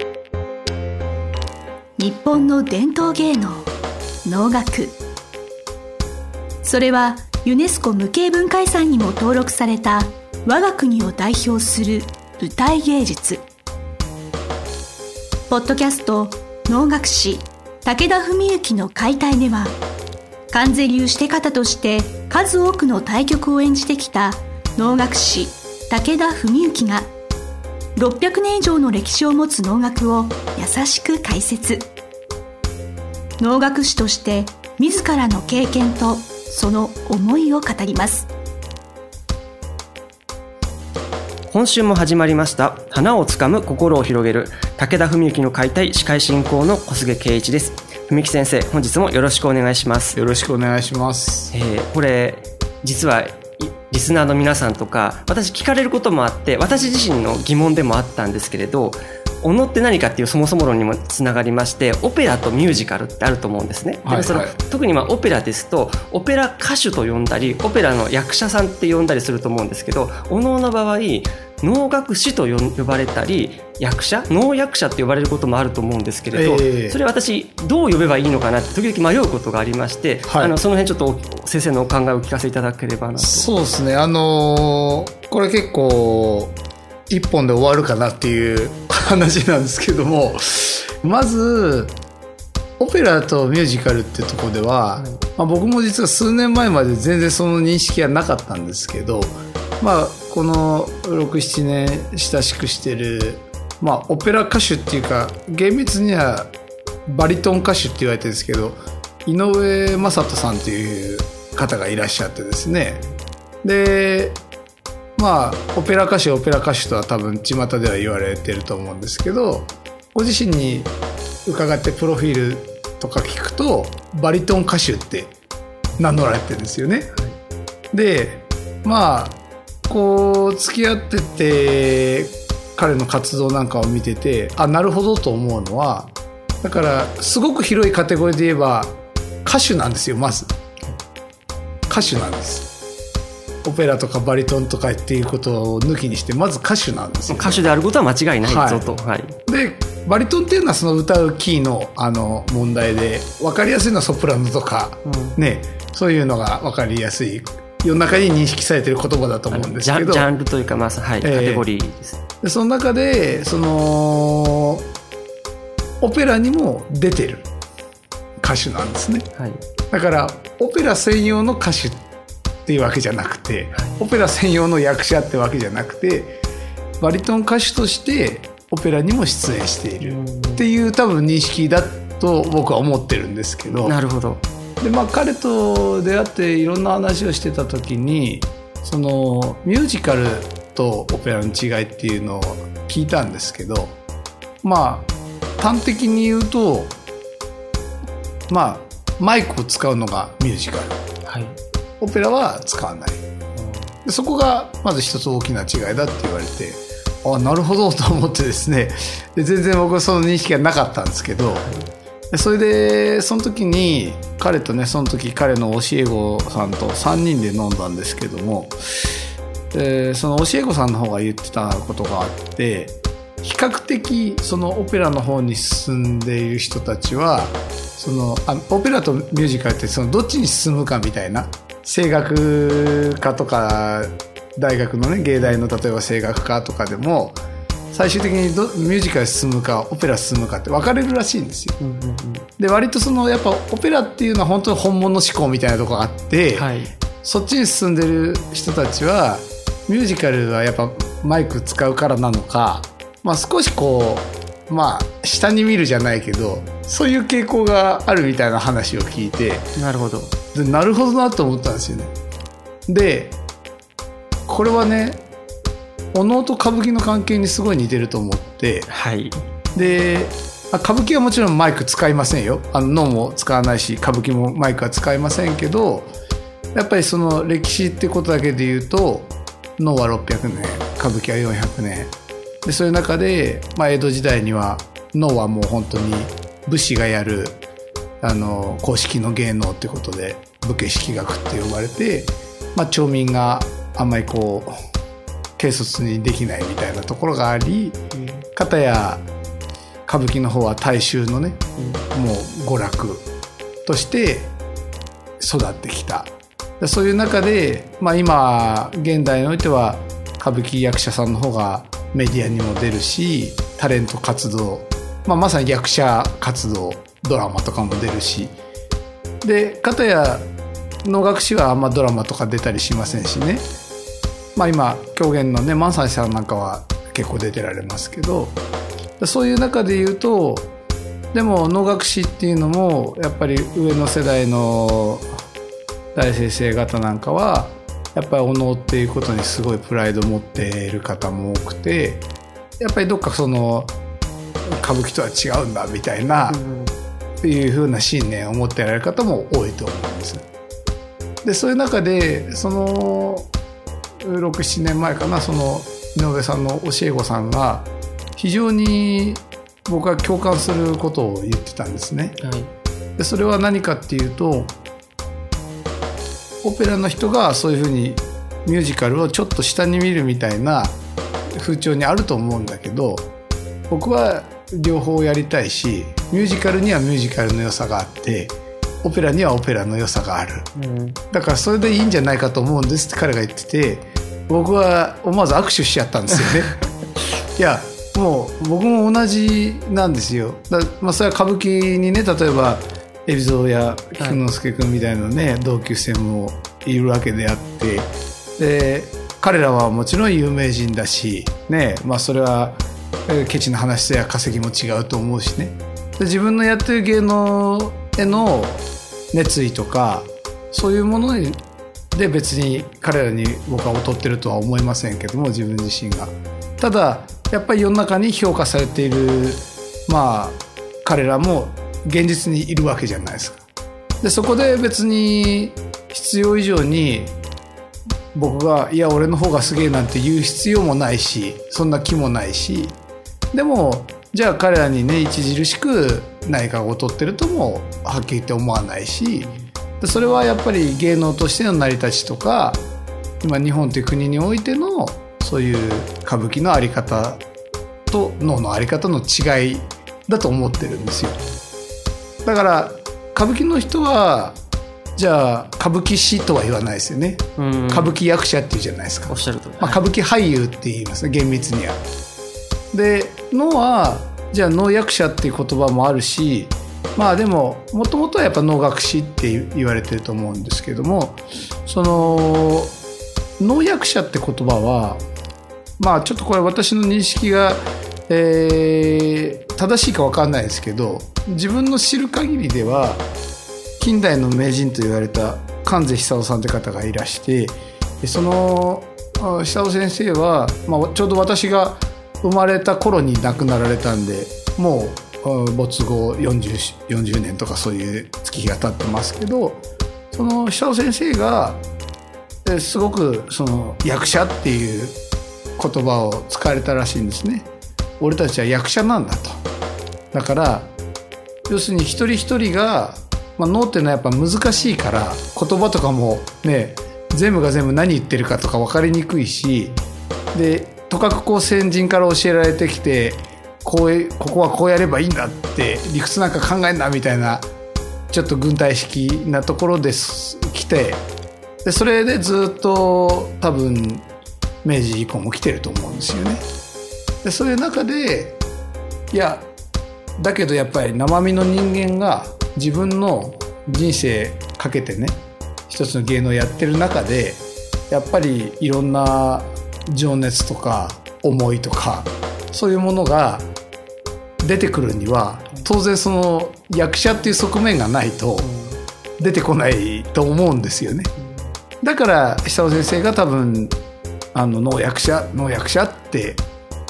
日本の伝統芸能能楽。それはユネスコ無形文化遺産にも登録された我が国を代表する舞台芸術。ポッドキャスト能楽師武田文幸の解体では関税流して方として数多くの対局を演じてきた能楽師武田文幸が600年以上の歴史を持つ能楽を優しく解説。能楽師として自らの経験とその思いを語ります。今週も始まりました花をつかむ心を広げる武田文幸の解体司会進行の小菅圭一です。文幸先生本日もよろしくお願いします。よろしくお願いします。えー、これ実はリスナーの皆さんとか私聞かれることもあって私自身の疑問でもあったんですけれどおのって何かっていうそもそも論にもつながりましてオペラとミュージカルってあると思うんですね。はいはい、その特にまあオペラですとオペラ歌手と呼んだりオペラの役者さんって呼んだりすると思うんですけどおのの場合能楽師と呼ばれたり役者？能役者って呼ばれることもあると思うんですけれど、えー、それ私どう呼べばいいのかなって時々迷うことがありまして、はい、あのその辺ちょっと先生のお考えをお聞かせいただければなと。そうですね。あのー、これ結構一本で終わるかなっていう話なんですけどもまずオペラとミュージカルってとこでは、まあ、僕も実は数年前まで全然その認識はなかったんですけどまあこの67年親しくしてるまあオペラ歌手っていうか厳密にはバリトン歌手って言われてるんですけど井上正人さんっていう方がいらっしゃってですね。でまあオペラ歌手オペラ歌手とは多分巷では言われてると思うんですけどご自身に伺ってプロフィールとか聞くとバリトン歌手って名乗られてるんですよね。でまあこう付き合ってて彼の活動なんかを見ててあなるほどと思うのはだからすごく広いカテゴリーで言えば歌手なんですよまず。歌手なんですオペラとかバリトンとかっていうことを抜きにしてまず歌手なんですよ、ね、歌手であることは間違いないぞと、はい、でバリトンっていうのはその歌うキーのあの問題で分かりやすいのはソプラノとか、うん、ねそういうのが分かりやすい世の中に認識されてる言葉だと思うんですけど。ジャンルというかまあはい、カテゴリーです。でその中でそのオペラにも出てる歌手なんですね、はい、だからオペラ専用の歌手っていうわけじゃなくて、はい、オペラ専用の役者ってわけじゃなくてバリトン歌手としてオペラにも出演している。っていう多分認識だと僕は思ってるんですけど。なるほど。でまあ彼と出会っていろんな話をしてた時にそのミュージカルとオペラの違いっていうのを聞いたんですけどまあ端的に言うとまあマイクを使うのがミュージカル、はい、オペラは使わない。でそこがまず一つ大きな違いだって言われてあなるほどと思ってですね。で全然僕はその認識がなかったんですけど、それでその時に彼とねその時彼の教え子さんと3人で飲んだんですけどもでその教え子さんの方が言ってたことがあって比較的そのオペラの方に進んでいる人たちはそのあオペラとミュージカルってそのどっちに進むかみたいな声楽科とか大学のね芸大の例えば声楽科とかでも最終的にどミュージカル進むかオペラ進むかって分かれるらしいんですよ。うんうんうん、で割とそのやっぱオペラっていうのは本当に本物志向みたいなとこがあって、はい、そっちに進んでる人たちはミュージカルはやっぱマイク使うからなのか、まあ、少しこうまあ下に見るじゃないけどそういう傾向があるみたいな話を聞いてなるほどでなるほどなと思ったんですよね。でこれはねお能と歌舞伎の関係にすごい似てると思って、はい、で歌舞伎はもちろんマイク使いませんよ。あの脳も使わないし歌舞伎もマイクは使いませんけどやっぱりその歴史ってことだけで言うと脳は600年歌舞伎は400年。でそういう中で、まあ、江戸時代には脳はもう本当に武士がやるあの公式の芸能ってことで武家式学って呼ばれて、まあ、町民があんまりこう軽率にできないみたいなところがあり片や歌舞伎の方は大衆のねもう娯楽として育ってきた。そういう中で、まあ、今現代においては歌舞伎役者さんの方がメディアにも出るしタレント活動、まあ、まさに役者活動ドラマとかも出るし。で片や能楽師はあんまドラマとか出たりしませんしね。まあ今狂言のね萬斎さんなんかは結構出てられますけど。そういう中で言うとでも能楽師っていうのもやっぱり上の世代の大先生方なんかはやっぱりお能っていうことにすごいプライド持っている方も多くてやっぱりどっかその歌舞伎とは違うんだみたいな、いうふうな信念を持ってられる方も多いと思うんです。でそういう中でその67年前かなその井上さんの教え子さんが非常に僕は共感することを言ってたんですね。はい、でそれは何かっていうとオペラの人がそういうふうにミュージカルをちょっと下に見るみたいな風潮にあると思うんだけど僕は両方やりたいしミュージカルにはミュージカルの良さがあってオペラにはオペラの良さがある、うん、だからそれでいいんじゃないかと思うんですって彼が言ってて僕は思わず握手しちゃったんですよね。いやもう僕も同じなんですよ。だ、まあ、それは歌舞伎にね例えば海老蔵や菊之助君みたいなね、はい、同級生もいるわけであって。で彼らはもちろん有名人だしねまあそれはケチな話や稼ぎも違うと思うしね自分のやってる芸能への熱意とかそういうもので別に彼らに僕は劣ってるとは思いませんけども自分自身が。ただやっぱり世の中に評価されているまあ彼らも現実にいるわけじゃないですか。でそこで別に必要以上に僕が「いや俺の方がすげえ」なんて言う必要もないしそんな気もないしでもじゃあ彼らにね著しく何かが劣ってるともはっきり言って思わないしそれはやっぱり芸能としての成り立ちとか今日本という国においてのそういう歌舞伎の在り方と脳の在り方の違いだと思ってるんですよ。だから歌舞伎の人はじゃあ歌舞伎師とは言わないですよね。歌舞伎役者っていうじゃないですか。おっしゃるとまあ、歌舞伎俳優って言いますね厳密には。で能はじゃあ能役者っていう言葉もあるしまあでももともとはやっぱ能楽師って言われてると思うんですけどもその能役者って言葉はまあちょっとこれ私の認識が、えー、正しいか分かんないですけど自分の知る限りでは近代の名人と言われた関瀬久夫さんって方がいらしてその久夫先生は、まあ、ちょうど私が生まれた頃に亡くなられたんでもう没後 40, 40年とかそういう月日が経ってますけどその久尾先生がすごくその役者っていう言葉を使われたらしいんですね。俺たちは役者なんだと。だから要するに一人一人が、まあ、脳っていうのはやっぱ難しいから言葉とかもね全部が全部何言ってるかとか分かりにくいしでとかくこう先人から教えられてきてこうここはこうやればいいんだって理屈なんか考えんなみたいなちょっと軍隊式なところです来てでそれでずっと多分明治以降も来てると思うんですよね。でそういう中でいやだけどやっぱり生身の人間が自分の人生かけてね一つの芸能をやってる中でやっぱりいろんな情熱とか思いとかそういうものが出てくるには当然その役者っていう側面がないと出てこないと思うんですよね。だから久尾先生が多分あの能役者能役者って